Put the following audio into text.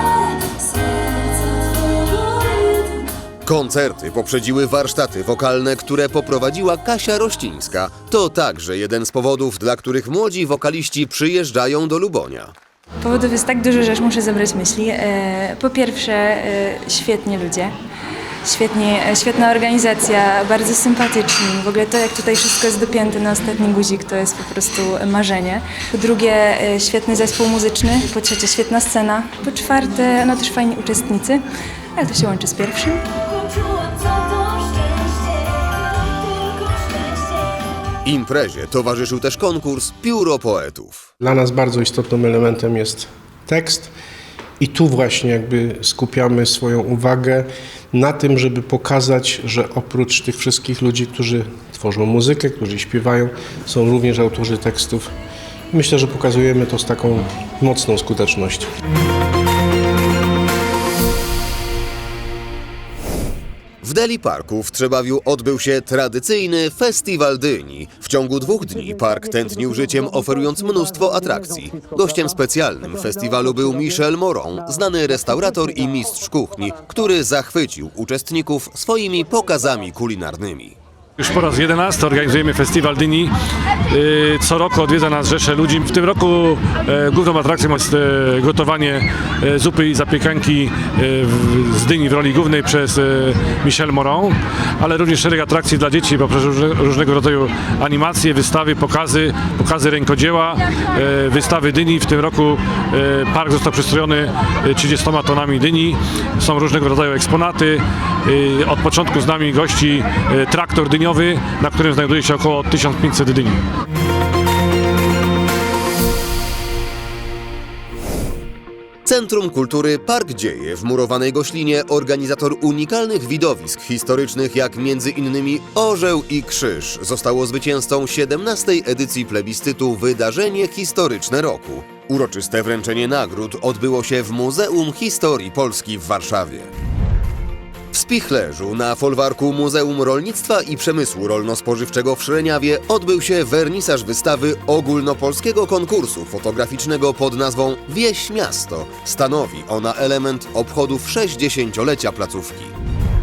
Koncerty poprzedziły warsztaty wokalne, które poprowadziła Kasia Rościńska. To także jeden z powodów, dla których młodzi wokaliści przyjeżdżają do Lubonia. Powodów jest tak dużo, że aż muszę zebrać myśli. E, Po pierwsze, e, świetnie ludzie. Świetnie, świetna organizacja, bardzo sympatyczni. W ogóle to, jak tutaj wszystko jest dopięte na ostatni guzik, to jest po prostu marzenie. Po drugie, e, świetny zespół muzyczny. Po trzecie, świetna scena. Po czwarte, no też fajni uczestnicy, ale to się łączy z pierwszym. Imprezie towarzyszył też konkurs Pióro Poetów. Dla nas bardzo istotnym elementem jest tekst i tu właśnie jakby skupiamy swoją uwagę na tym, żeby pokazać, że oprócz tych wszystkich ludzi, którzy tworzą muzykę, którzy śpiewają, są również autorzy tekstów. Myślę, że pokazujemy to z taką mocną skutecznością. Deli Parku w Trzebawiu odbył się tradycyjny Festiwal Dyni. W ciągu dwóch dni park tętnił życiem, oferując mnóstwo atrakcji. Gościem specjalnym festiwalu był Michel Moron, znany restaurator i mistrz kuchni, który zachwycił uczestników swoimi pokazami kulinarnymi. Już po raz 11 organizujemy festiwal Dyni. Yy, Co roku odwiedza nas rzesze ludzi. W tym roku e, główną atrakcją jest e, gotowanie e, zupy i zapiekanki z dyni w roli głównej przez Michel Moron, ale również szereg atrakcji dla dzieci poprzez różne, różnego rodzaju animacje, wystawy, pokazy, pokazy rękodzieła, wystawy dyni. W tym roku park został przystrojony e, 30 tonami dyni. Są różnego rodzaju eksponaty. Od początku z nami gości traktor na którym znajduje się około 1500 dyni. Centrum Kultury Park Dzieje w murowanej Goślinie organizator unikalnych widowisk historycznych jak między innymi Orzeł i Krzyż zostało zwycięzcą 17. edycji plebiscytu Wydarzenie Historyczne Roku. Uroczyste wręczenie nagród odbyło się w Muzeum Historii Polski w Warszawie. W Spichlerzu na folwarku Muzeum Rolnictwa i Przemysłu Rolno-Spożywczego w Szreniawie odbył się wernisaż wystawy ogólnopolskiego konkursu fotograficznego pod nazwą Wieś Miasto. Stanowi ona element obchodów 60-lecia placówki.